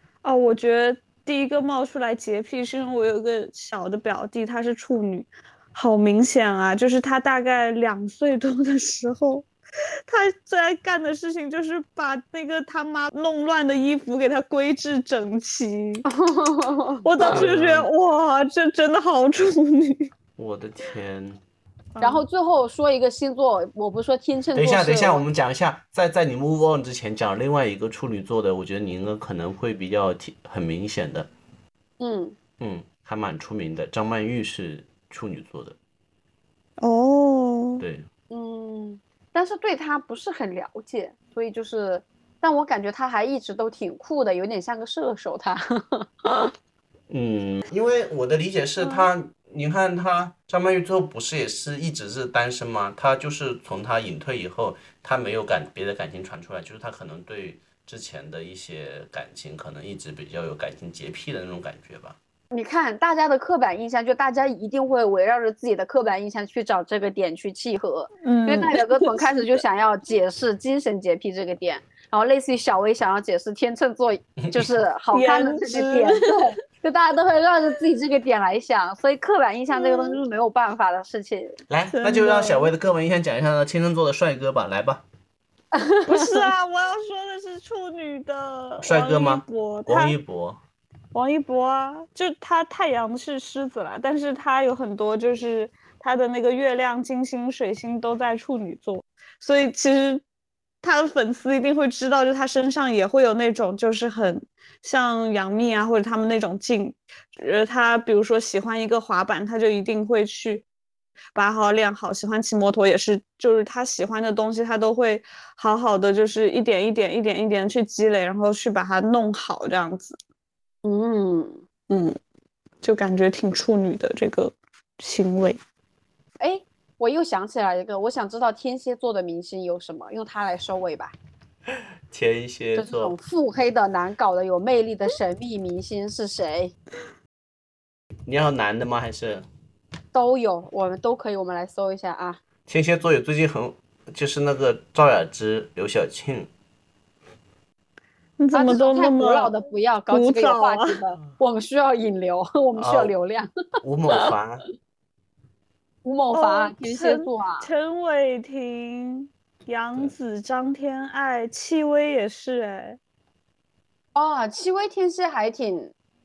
哦，我觉得第一个冒出来洁癖是因为我有个小的表弟，她是处女，好明显啊！就是她大概两岁多的时候， 她最爱干的事情就是把那个他妈弄乱的衣服给她归置整齐。我当时就觉得，哇，这真的好处女。我的天！嗯然后最后说一个星座，我不是说天秤座等一下，等一下，是我们讲一下，在在你 move on 之前讲另外一个处女座的，我觉得你应该可能会比较挺很明显的，嗯，嗯，还蛮出名的。张曼玉是处女座的，哦，对，嗯，但是对他不是很了解，所以就是，但我感觉他还一直都挺酷的，有点像个射手他。 嗯，因为我的理解嗯是她，你看她张曼玉最后不是也是一直是单身吗？她就是从她隐退以后，她没有感别的感情传出来，就是她可能对之前的一些感情可能一直比较有感情洁癖的那种感觉吧。你看大家的刻板印象，就大家一定会围绕着自己的刻板印象去找这个点去契合，因嗯为大表哥从开始就想要解释精神洁癖这个点，然后类似于小薇想要解释天秤座就是好看的这个点，颜值对，就大家都会绕着自己这个点来想，所以刻板印象这个东西是没有办法的事情。来，真那就让的小薇的哥们先讲一下天秤座的帅哥吧，来吧，不是啊，我要说的是处女的帅王哥一吗博王他一博。王一博啊，就他太阳是狮子啦，但是他有很多就是他的那个月亮、金星、水星都在处女座，所以其实他的粉丝一定会知道，就他身上也会有那种就是很像杨幂啊或者他们那种劲，呃，他比如说喜欢一个滑板，他就一定会去把好练好，喜欢骑摩托也是，就是他喜欢的东西，他都会好好的就是一点一点一点一点去积累，然后去把它弄好这样子。嗯，嗯，就感觉挺处女的这个行为。哎，我又想起来一个，我想知道天蝎座的明星有什么，用它来收尾吧。天蝎就这座，种腹黑的、难搞的、有魅力的神秘明星是谁？你要男的吗？还是都有，我们都可以，我们来搜一下啊。天蝎座有最近很就是那个赵雅芝、刘晓庆，你啊怎么这都种太那古么老的不要，搞古几个有早话啊题的。我们需要引流， 我们需要哦流量。吴某 凡、吴某凡啊哦，天蝎座啊，陈伟霆、杨紫、张天爱、戚薇也是哎，哦，戚薇天蝎还挺，